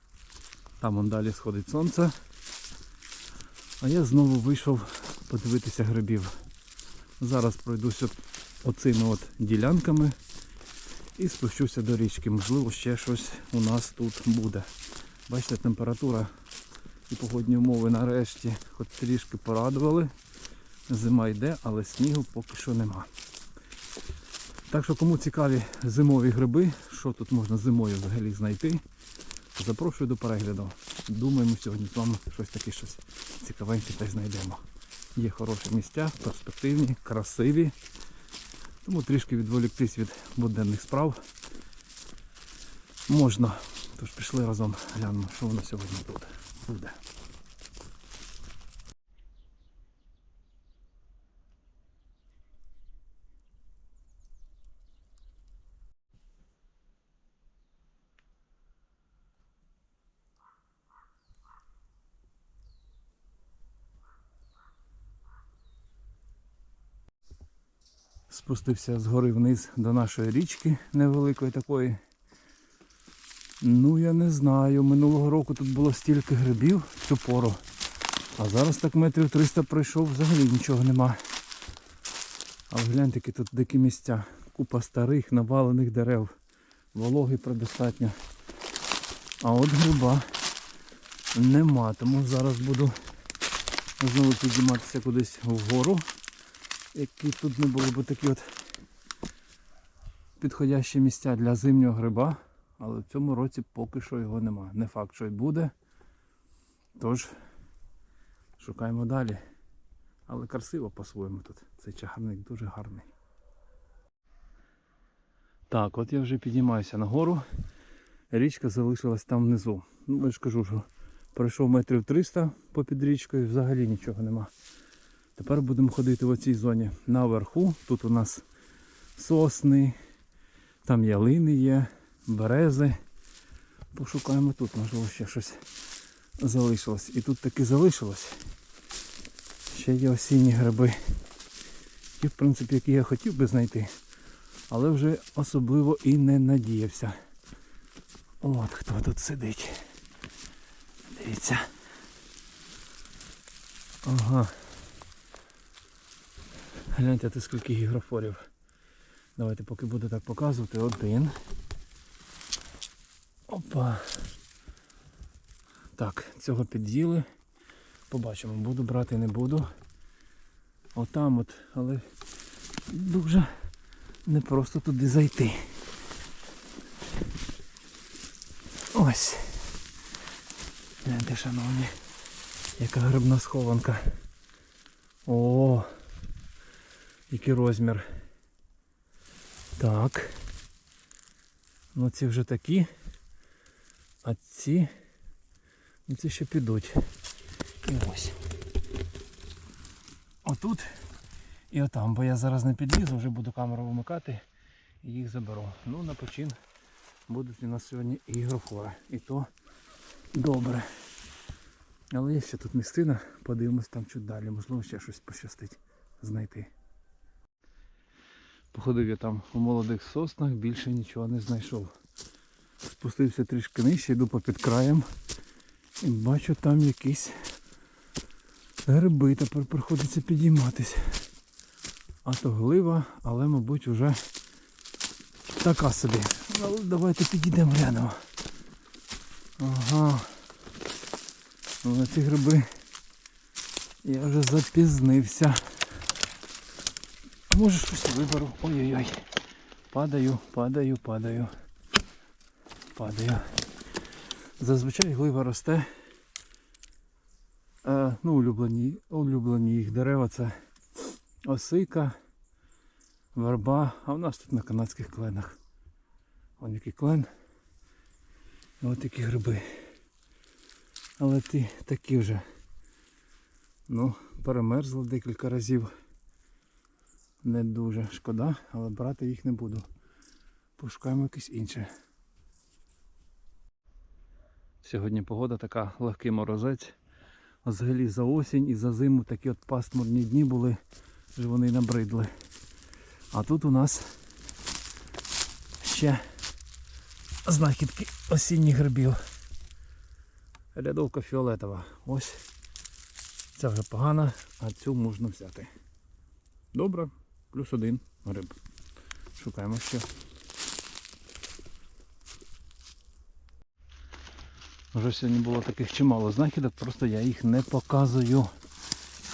Там он далі сходить сонце. А я знову вийшов подивитися грибів. Зараз пройдуся оцими от ділянками і спущуся до річки. Можливо, ще щось у нас тут буде. Бачите, температура і погодні умови нарешті хоч трішки порадували. Зима йде, але снігу поки що нема. Так що кому цікаві зимові гриби, що тут можна зимою взагалі знайти, запрошую до перегляду. Думаю, ми сьогодні з вами щось таке щось цікавеньке та й знайдемо. Є хороші місця, перспективні, красиві. Тому трішки відволіктись від буденних справ можна. Тож пішли разом глянемо, що воно сьогодні тут буде. Спустився з гори вниз до нашої річки невеликої такої. Ну я не знаю. Минулого року тут було стільки грибів цю пору. А зараз так метрів 300 пройшов, взагалі нічого нема. А гляньте, які тут дикі місця. Купа старих навалених дерев. Вологи предостатньо. А от гриба нема. Тому зараз буду знову підійматися кудись вгору. Які тут не були б такі от підходящі місця для зимнього гриба. Але в цьому році поки що його нема. Не факт, що й буде. Тож шукаємо далі. Але красиво по-своєму тут. Цей чагарник дуже гарний. Так, от я вже піднімаюся нагору. Річка залишилась там внизу. Ну, я ж кажу, що пройшов метрів 300 попід річкою, взагалі нічого нема. Тепер будемо ходити в цій зоні наверху. Тут у нас сосни, там ялини є, берези. Пошукаємо тут, можливо, ще щось залишилось. І тут таки залишилось. Ще є осінні гриби. Ті, в принципі, які я хотів би знайти. Але вже особливо і не надіявся. От хто тут сидить. Дивіться. Ага. Гляньте, тут скільки гігрофорів. Давайте поки буду так показувати. Один. Опа. Так, цього під'їли. Побачимо, буду брати, не буду. Отам от, але дуже непросто туди зайти. Ось. Гляньте, шановні, яка грибна схованка. О, який розмір. Так. Ну ці вже такі. А ці. Ну ці ще підуть. І ось. Отут і отам, бо я зараз не підлізу, вже буду камеру вимикати і їх заберу. Ну, на почин будуть у нас сьогодні і. І то добре. Але є ще тут місцина, подивимось там чуть далі, можливо ще щось пощастить знайти. Походив я там у молодих соснах, більше нічого не знайшов. Спустився трішки нижче, йду попід краєм і бачу там якісь гриби, тепер приходиться підійматись. А то глива, але мабуть вже така собі. Але давайте підійдемо глянемо. Ага. Ну, на ці гриби я вже запізнився. Може щось виберу. Ой-ой-ой. Падаю, падаю, падаю. Падаю. Зазвичай глива росте. Е, ну, улюблені, улюблені їх дерева це осика, верба, а в нас тут на канадських кленах. Вон який клен. От такі гриби. Але ті такі вже. Ну, перемерзли декілька разів. Не дуже шкода, але брати їх не буду. Пошукаємо якесь інше. Сьогодні погода така легкий морозець. Взагалі за осінь і за зиму такі от пасмурні дні були, що вони набридли. А тут у нас ще знахідки осінніх грибів. Рядовка фіолетова. Ось. Ця вже погана, а цю можна взяти. Добре, плюс один гриб. Шукаємо ще. Вже сьогодні було таких чимало знахідок, просто я їх не показую.